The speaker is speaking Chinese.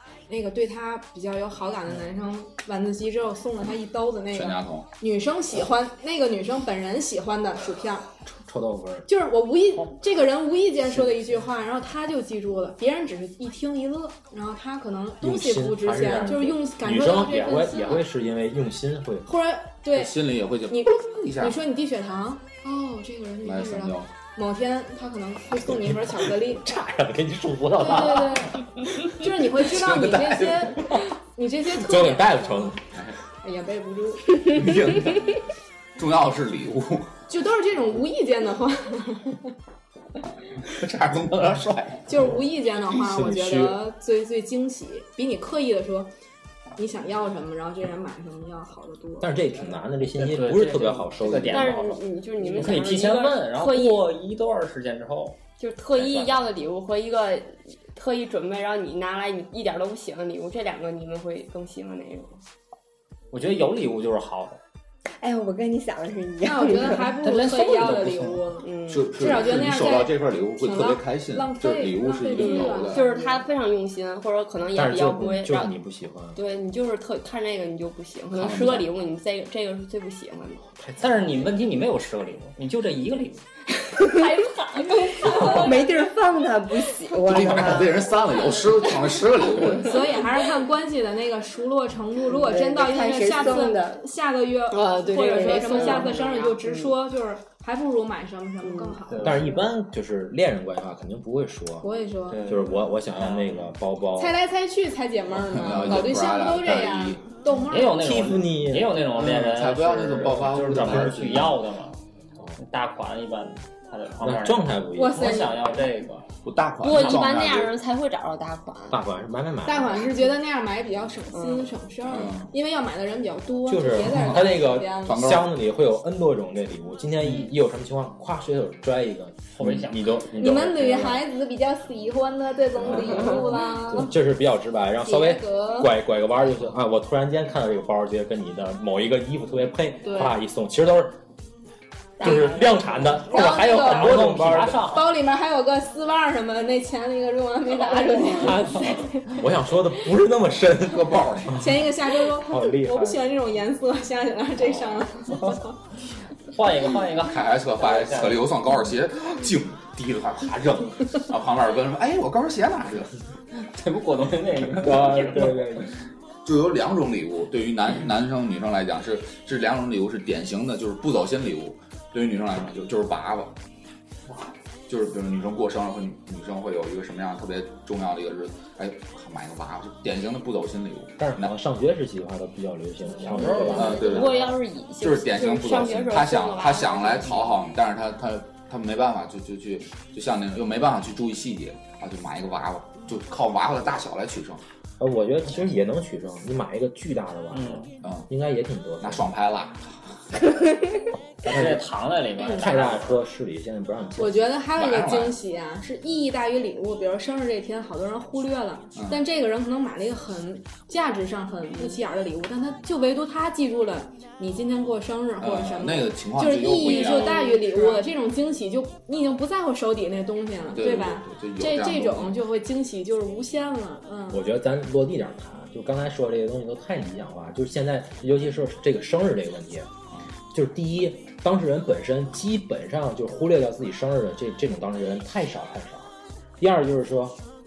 那个对她比较有好感的男生晚自习之后送了她一兜子那全个家桶，女生喜欢那个女生本人喜欢的薯片儿。臭豆腐味儿。就是我无意，这个人无意间说的一句话，然后他就记住了，别人只是一听一乐，然后他可能东西不值用心还是钱，就是用感女受到生这也份会心也了会是因为用心 会或者对心里也会就你一下你说你低血糖，哦，这个人就来意识双到椒，某天他可能会送你一盒巧克 力，差点给你送葡萄对糖，对对，就是你会知道你 这些你这些特最后给点带了成。哎呀背不住， 重要的是礼物， 就都是这种无意间的话，这样能不能帅？就是无意间的话，心里我觉得最最惊喜，比你刻意的说你想要什么，然后这人买什么要好得多。但是这也挺难的，这信对息对不是特别好收这个的。点但是你你就是你你们可以想要提前一个问，然后特意过一段时间之后，就是特意要的礼物和一个特意准备让你拿来你一点都不喜欢的礼物，这两个你们会更喜欢哪一种？嗯嗯我觉得有礼物就是好的。哎呦，我跟你想的是一那样我觉的。得还不如特意要的礼物呢。嗯，是是至少觉得是那你样哎收到这份礼物会特别开心浪，费就是礼物是一定有浪费的，就是他非常用心，或者可能也但比是较就贵，就是然后你不喜欢，对你就是特看这个你就不喜欢，可能看不十个惯礼物你这个这个是最不喜欢的。但是你问题你没有十个礼物，你就这一个礼物，没地儿放它，不喜欢立马可被人删了， 有十个躺了十个礼物，所以还是看关系的那个熟络程度。如果真到一定的下看谁送的次下个月，啊对或这者个说谁什送么的下次生日就直说，就是还不如买什么什么更好。但是一般就是恋人关系的话，肯定不会说，我也说，就是我我想要那个包包，猜来猜去才解闷儿然后嘛，就老对象不都 Prada 这大样衣？逗闷也有儿。那蒂芙种尼也有那种恋人嗯才不要那种暴发户是的专男门人去要的嘛，大款一般他的旁那边状态不一哇样。塞我想要这个，我大不款。过一般那样人才会找着大款。大款是买买买，大款是觉得那样买比较省心嗯省事儿嗯，因为要买的人比较多，就是别在这儿他那个浪费时间了团购箱子里会有 N 多种这礼物，今天一一有什么情况，咵随手拽一个，后边想你都你你都们女孩子比较喜欢的这种礼物啦，嗯 这是比较直白，然后稍微结合拐拐个弯儿就是啊，我突然间看到这个包，觉得跟你的某一个衣服特别配，对啪一送，其实都是就是量产的，后然面后还有很多种包爬儿。上，包里面还有个丝袜儿什么的，那前一个用完没拿 出去，我想说的不是那么深，搁包里，前一个下周说好厉害我不喜欢这种颜色，下去拿这上了，换一个换一个，凯还特 发可流算高跟鞋，净提着它啪扔，然后旁边有人说：“哎，我高跟鞋哪去了这不果冻那个啊，对对，？”就有两种礼物，对于男嗯男生女生来讲是这两种礼物是典型的，就是不走心礼物。对于女生来说就就是娃娃，就是比如女生过生日或女女生会有一个什么样特别重要的一个日子，哎，买个娃娃，就典型的不走心礼物。但是可能上学时期的话都比较流行，小时候吧啊，对对不对过要是以就是典型不走上学心时。候他想送的吧他想来讨好你，但是他他他们没办法就就去，就像那种又没办法去注意细节啊，就买一个娃娃，就靠娃娃的大小来取胜呃，我觉得其实也能取胜，你买一个巨大的娃娃，嗯，啊、嗯，应该也挺多。拿爽拍拉，咱这糖在里面，太大的车市里现在不让进。我觉得还有一个惊喜啊，是意义大于礼物。比如生日这天，好多人忽略了，嗯但这个人可能买了一个很价值上很不起眼儿的礼物，但他就唯独他记住了你今天过生日或者什呃，么，那个情况就是又不意一义样就了，啊大于礼物了。这种惊喜就你已经不在乎手底那东西了，对对吧？？对就这有这样的东种西就会惊喜就是无限了，嗯。我觉得咱落地点儿谈，就刚才说这些东西都太理想化，就是现在，尤其是这个生日这个问题，啊就是第一，当事人本身基本上就忽略掉自己生日的这这种当事人太少太少。第二就是说，